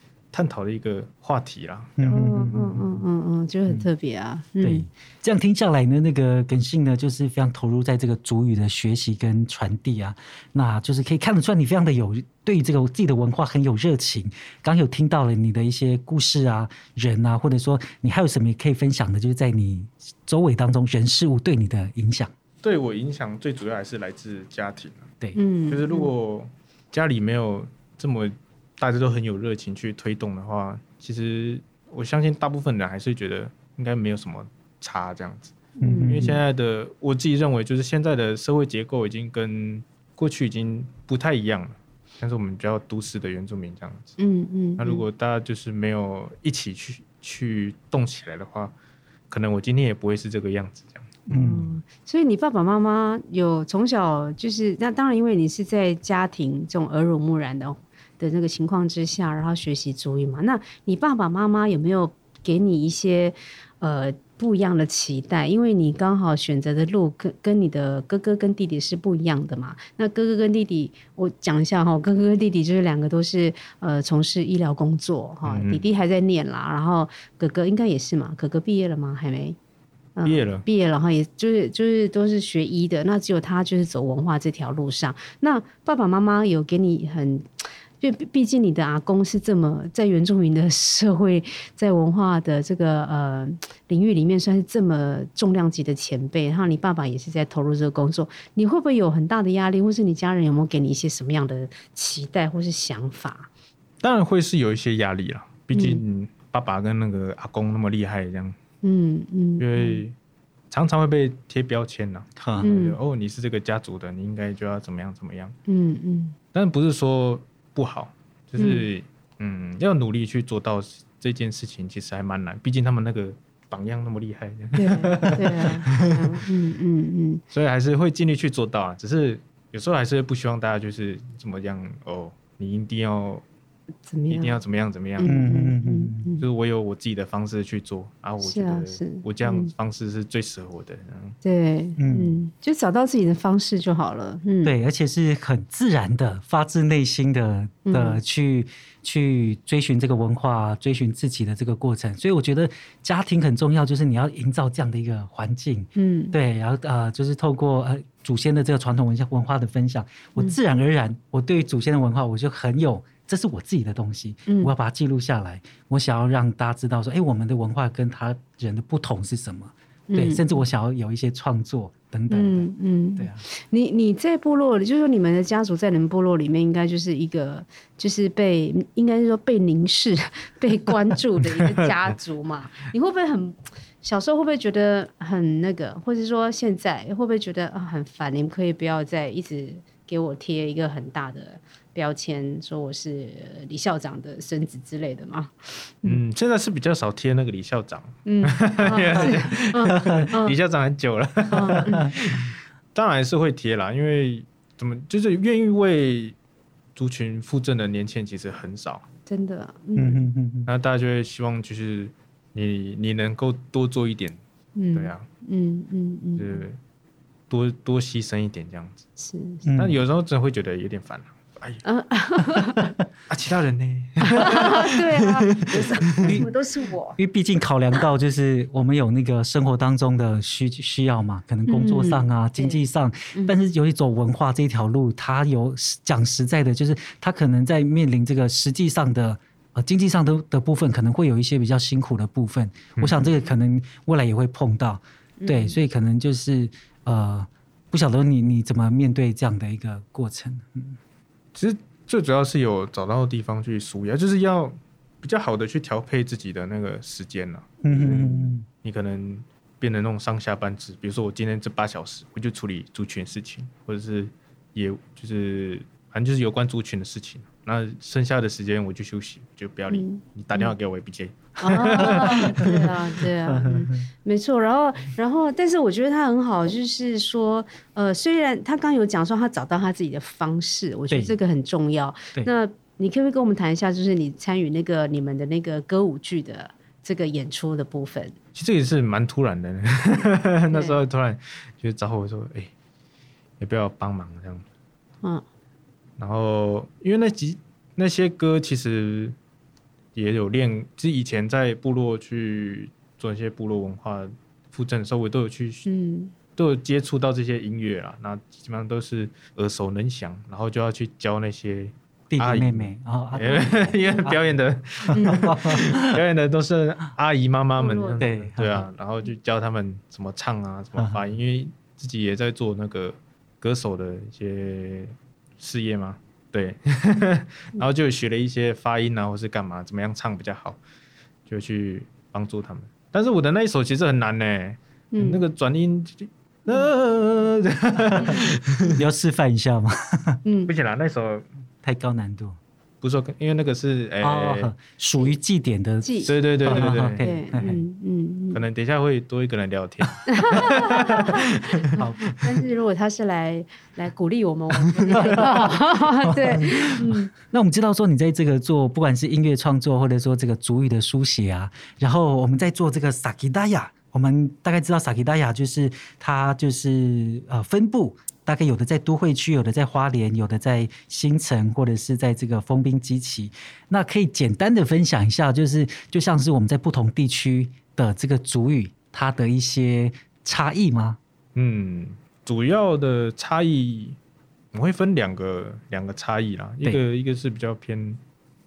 探讨的一个话题啦。嗯嗯嗯嗯嗯嗯，就很特别啊。嗯、对，这样听下来呢，那个耿信呢，就是非常投入在这个主语的学习跟传递啊，那就是可以看得出来你非常的有对这个自己的文化很有热情。刚有听到了你的一些故事啊、人啊，或者说你还有什么可以分享的，就是在你周围当中人事物对你的影响。对我影响最主要还是来自家庭，对，嗯，就是如果家里没有这么大家都很有热情去推动的话，其实我相信大部分人还是觉得应该没有什么差这样子，嗯，因为现在的我自己认为，就是现在的社会结构已经跟过去已经不太一样了，像是我们比较都市的原住民这样子，嗯嗯，那如果大家就是没有一起去去动起来的话，可能我今天也不会是这个样子这样。嗯，所以你爸爸妈妈有从小就是那当然，因为你是在家庭这种耳濡目染的的那个情况之下，然后学习足语嘛。那你爸爸妈妈有没有给你一些呃不一样的期待？因为你刚好选择的路跟跟你的哥哥跟弟弟是不一样的嘛。那哥哥跟弟弟，我讲一下哈，哥哥跟弟弟就是两个都是呃从事医疗工作哈，弟弟还在念啦，然后哥哥应该也是嘛。哥哥毕业了吗？还没。毕业了，毕业了，然后也就是就是都是学医的，那只有他就是走文化这条路上。那爸爸妈妈有给你很，就毕竟你的阿公是这么在原住民的社会，在文化的这个呃领域里面算是这么重量级的前辈，然后你爸爸也是在投入这个工作，你会不会有很大的压力，或是你家人有没有给你一些什么样的期待或是想法？当然会是有一些压力了，毕竟爸爸跟那个阿公那么厉害，这样。嗯嗯，因为常常会被贴标签呐，嗯，哦，你是这个家族的，你应该就要怎么样怎么样，嗯嗯，但不是说不好，就是嗯，嗯，要努力去做到这件事情，其实还蛮难，毕竟他们那个榜样那么厉害，对对啊，嗯嗯嗯，所以还是会尽力去做到啊，只是有时候还是不希望大家就是怎么样哦，你一定要。怎么样？一定要怎么样？怎么样？嗯嗯嗯嗯，就是我有我自己的方式去做，然后我觉得我这样方式是最适合我的。对，嗯，就找到自己的方式就好了。嗯，对，而且是很自然的、发自内心的的去去追寻这个文化、追寻自己的这个过程。所以我觉得家庭很重要，就是你要营造这样的一个环境。嗯，对，然后呃，就是透过呃祖先的这个传统文化文化的分享，我自然而然我对祖先的文化我就很有。这是我自己的东西，我要把它记录下来。嗯、我想要让大家知道说，哎，我们的文化跟他人的不同是什么？嗯、对，甚至我想要有一些创作等等嗯。嗯，对啊。你你在部落里，就是说你们的家族在你们部落里面，应该就是一个，就是被应该是说被凝视、被关注的一个家族嘛？你会不会很小时候会不会觉得很那个，或者说现在会不会觉得啊很烦？你们可以不要再一直给我贴一个很大的。标签说我是李校长的孙子之类的嘛？嗯，现在是比较少贴那个李校长。嗯，李校长很久了，当然是会贴啦，因为怎么就是愿意为族群负责的年轻人其实很少，真的。嗯嗯嗯，那大家就会希望就是你你能够多做一点，嗯，对啊，嗯嗯嗯，就是多多牺牲一点这样子。是，但有时候真的会觉得有点烦。哎，啊，其他人呢？对啊，都是我。因为毕竟考量到就是我们有那个生活当中的需需要嘛，可能工作上啊、经济上，但是有一走文化这一条路，他有讲实在的，就是他可能在面临这个实际上的呃经济上的的部分，可能会有一些比较辛苦的部分。我想这个可能未来也会碰到，对，所以可能就是呃。不晓得你你怎么面对这样的一个过程？嗯，其实最主要是有找到地方去舒压，就是要比较好的去调配自己的那个时间了。嗯嗯嗯，你可能变成那种上下班制，比如说我今天这八小时我就处理族群事情，或者是也就是反正就是有关族群的事情。那剩下的时间我就休息，就不要理、嗯、你打电话给我，我也不接。啊，对啊，对啊，嗯、没错。然后，然后，但是我觉得他很好，就是说，呃，虽然他刚有讲说他找到他自己的方式，我觉得这个很重要。那你可不可以跟我们谈一下，就是你参与那个你们的那个歌舞剧的这个演出的部分？其实这也是蛮突然的，那时候突然就找我说，哎，要不要帮忙这样？嗯。然后，因为那几那些歌其实也有练，就是以前在部落去做一些部落文化复振的时候，我都有去，嗯，都有接触到这些音乐啦。那基本上都是耳熟能详，然后就要去教那些弟弟妹妹啊，因为 因为表演的 表演的都是阿姨妈妈们，对对啊，然后就教他们怎么唱啊，怎么发音，因为自己也在做那个歌手的一些。事业吗？对，然后就学了一些发音啊，或是干嘛，怎么样唱比较好，就去帮助他们。但是我的那一首其实很难呢，嗯，那个转音，呃，你要示范一下吗？嗯，不行了，那首太高难度。不是说，因为那个是诶，属于祭典的祭，对对对对对，嗯嗯，可能等一下会多一个人聊天。好，但是如果他是来来鼓励我们，我们 对，嗯。那我们知道说，你在这个做，不管是音乐创作，或者说这个主语的书写啊，然后我们在做这个萨基达雅，我们大概知道萨基达雅就是它就是呃分布。大概有的在都会区，有的在花莲，有的在新城，或者是在这个丰滨基期。那可以简单的分享一下，就是就像是我们在不同地区的这个主语，它的一些差异吗？嗯，主要的差异我会分两个两个差异啦。一个一个是比较偏